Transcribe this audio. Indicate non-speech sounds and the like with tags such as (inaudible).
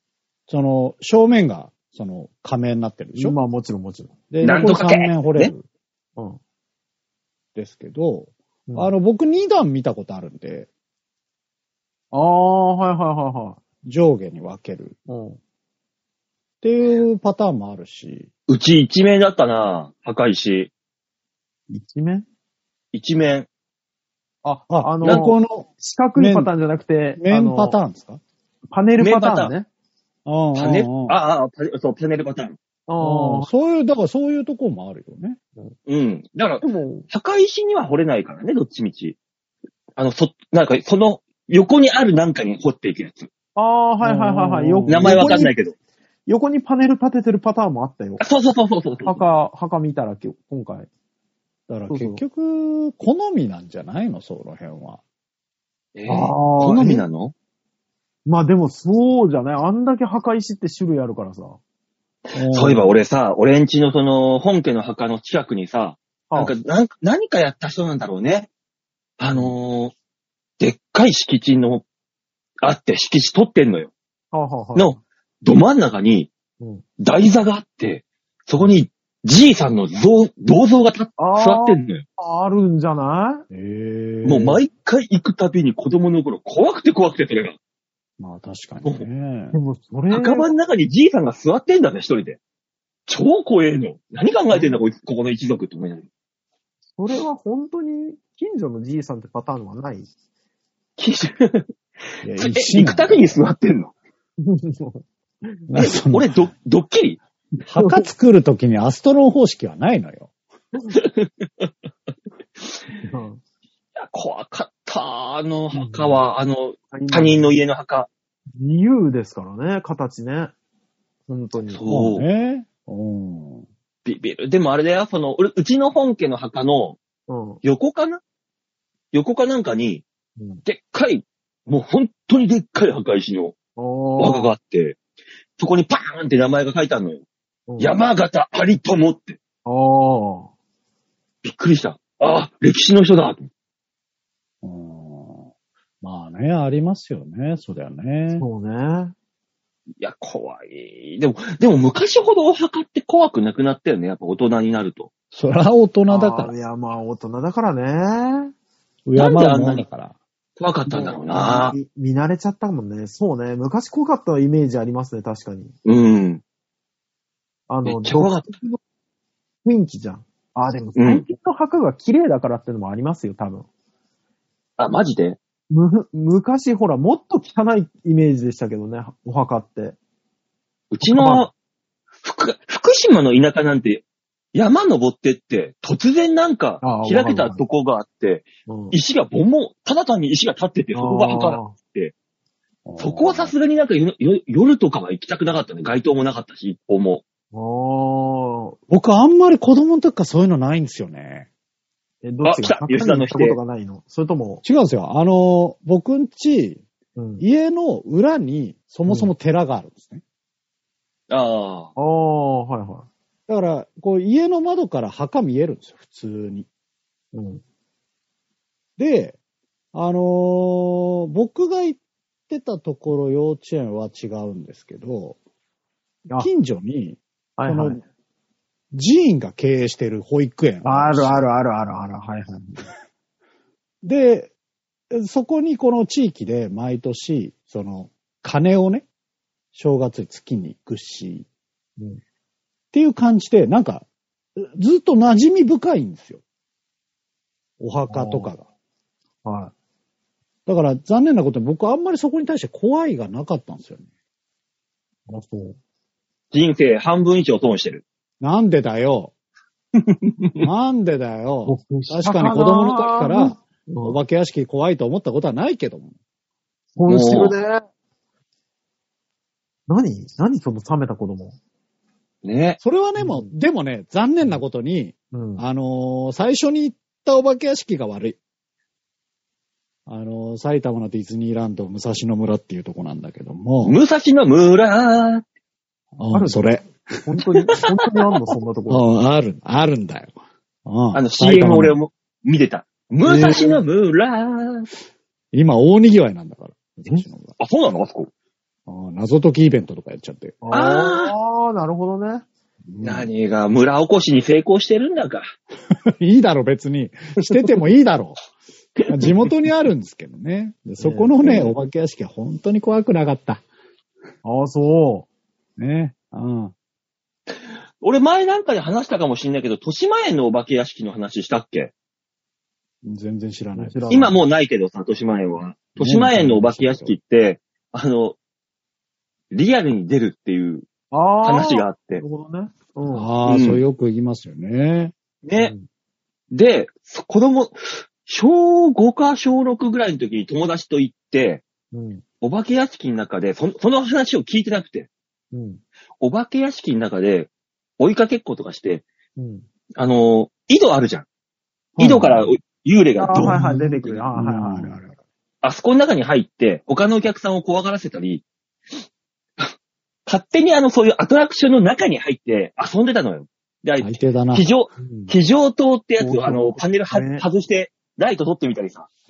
その、正面が、その、仮面になってるでしい。ょ、まあもちろんもちろで、なんとか残り3面掘れるんん。ですけど、うん。あの、僕2段見たことあるんで、ああ、はいはいはいはい。上下に分けるうん。っていうパターンもあるし、うち一面だったな赤石。一面一面。あ、あ、ああの、の、この四角いパターンじゃなくて、あ面のパターンですかパネルパターンね。あパネルああああ、パネそう、パネルパターン。ああ。そういう、だからそういうとこもあるよね。うん。だから、でも、墓石には掘れないからね、どっちみち。あの、そ、なんか、その、横にあるなんかに掘っていくやつ。ああ、はいはいはいはい。よ。うん名前わかんないいけど。横に横にパネル立ててるパターンもあったよあ。そうそうそうそうそう。墓、墓見たら今日今回。だからそうそう結局、好みなんじゃないのその辺は。えーああ好みなのまあでもそうじゃない。あんだけ墓石って種類あるからさ。そういえば俺さ、俺んちのその、本家の墓の近くにさ、なんか、なんか何かやった人なんだろうね。あのー、でっかい敷地の、あって敷地取ってんのよ。はあはあはあの、ど真ん中にうん、台座があって、そこに、じいさんの像、銅像が立っあ座あってんのよ。あるんじゃないええもう毎回行くたびに子供の頃怖くて怖くてそれが。まあ確かに (laughs) ねで。もそれ、墓場の中にじいさんが座ってんだね、一人で。超怖えの。何考えてんだ、こいつ、ここの一族って思いながら。それは本当に近所のじいさんってパターンはない。きいやえ行くたびに座ってんの。なんかその俺、ど、ドッキリ墓作るときにアストロン方式はないのよ。うんいや怖かった。あの墓は、あの、他人の家の墓。自由ですからね、形ね。本当に。そう。ね。うん。ビビる。でもあれだよ、その、俺、うちの本家の墓のうん。横かな横かなんかにうん、でっかい、もう本当にでっかい墓石のおあ墓があって、そこにパーンって名前が書いてあるのよ。あ。山形有友って。ああ。びっくりした。ああ、歴史の人だ。うんまあね、ありますよね。そりゃね。そうね。いや、怖い。でも、でも昔ほどお墓って怖くなくなったよね。やっぱ大人になると。そりゃ大人だかあらー。いや、まあ、大人だからね。敬うなんもであんなのにだから。怖かったんだろうな。もう見見慣れちゃったもんね。そうね。昔怖かったイメージありますね、確かに。うん。あめっの、ちゃ怖かった。雰囲気じゃん。あー、でもうん最近の墓が綺麗だからってのもありますよ、多分。あ、マジでむ、昔、ほら、もっと汚いイメージでしたけどね、お墓って。うちの、福、福島の田舎なんて、山登ってって、突然なんかあ開ーけわかるわたかるとこがあって、うん石がボンボン、ただ単に石が立ってて、そこが墓だ。そこはさすがになんかよよ夜とかは行きたくなかったね。街灯もなかったし、一方も。あー僕あんまり子供の時からそういうのないんですよね。え、どっちがあ来た吉田の行ったことがないのそれとも、違うんですよ。あの、僕んち、うん。家の裏にそもそも寺があるんですね。ああ。ああ、はいはだから、こう家の窓から墓見えるんですよ、普通に。い。うん。で、あのー僕が行ってたところ幼稚園は違うんですけど、あ近所に、はいこはのい。寺院が経営してる保育園。あるあるあるあるある。はいはい。で、そこにこの地域で毎年、その、金をね、正月に月に行くし、うんっていう感じで、なんか、ずっと馴染み深いんですよ。お墓とかが。はだから残念なことに僕はあんまりそこに対して怖いがなかったんですよね。い。あそう。人生半分以上損してる。なんでだよ。なんでだよ。僕確かに子供の時から、おうん化け屋敷怖いと思ったことはないけども。今週ね。何何その冷めた子供。ね。それはね、うんもう、でもね、残念なことに、うん。あのー最初に行ったお化け屋敷が悪い。あのー埼玉のディズニーランド武蔵野村っていうとこなんだけども、武蔵野村うんあるそれ、本 (laughs) 当に、本当にあんのそんなところ。うんある、あるんだよ。うんあの埼 CM 玉俺も見てた。武蔵野村、今大賑わいなんだから、武蔵野村あ、そうなのあそこ。うん謎解きイベントとかやっちゃって。あああー、なるほどね。何が村おこしに成功してるんだか。 (laughs) いいだろ、別に。しててもいいだろ。地元にあるんですけどね。でそこのね、うんお化け屋敷は本当に怖くなかった。ああ、そね。うん。 (laughs) 俺前なんかで話したかもしれないけど、豊島園のお化け屋敷の話したっけ全然知らない。知らない今もうないけどさ、豊島園は。豊島園のお化け屋敷って、あの、リアルに出るっていうう。ああ。話がなあってる。ほどね。うん。ああ、うんそれよく言いますよね。ねう。んで、そ子供、小5か小6ぐらいの時に友達と行って、うん。お化け屋敷の中で、そのその話を聞いてなくて、うん。お化け屋敷の中で追いかけっことかして、うん。あの、井戸あるじゃん。井戸から幽霊あがあドー、ンはいはい、出てくる。ああー、はいはい。うんあそこの中に入って、他のお客さんを怖がらせたり、勝手にあの、そういうアトラクションの中に入って遊んでたのよ。で、あれ最低だな非。常、うん非常灯ってやつそうをあの、パネルはね外して、ライト取ってみたりさ、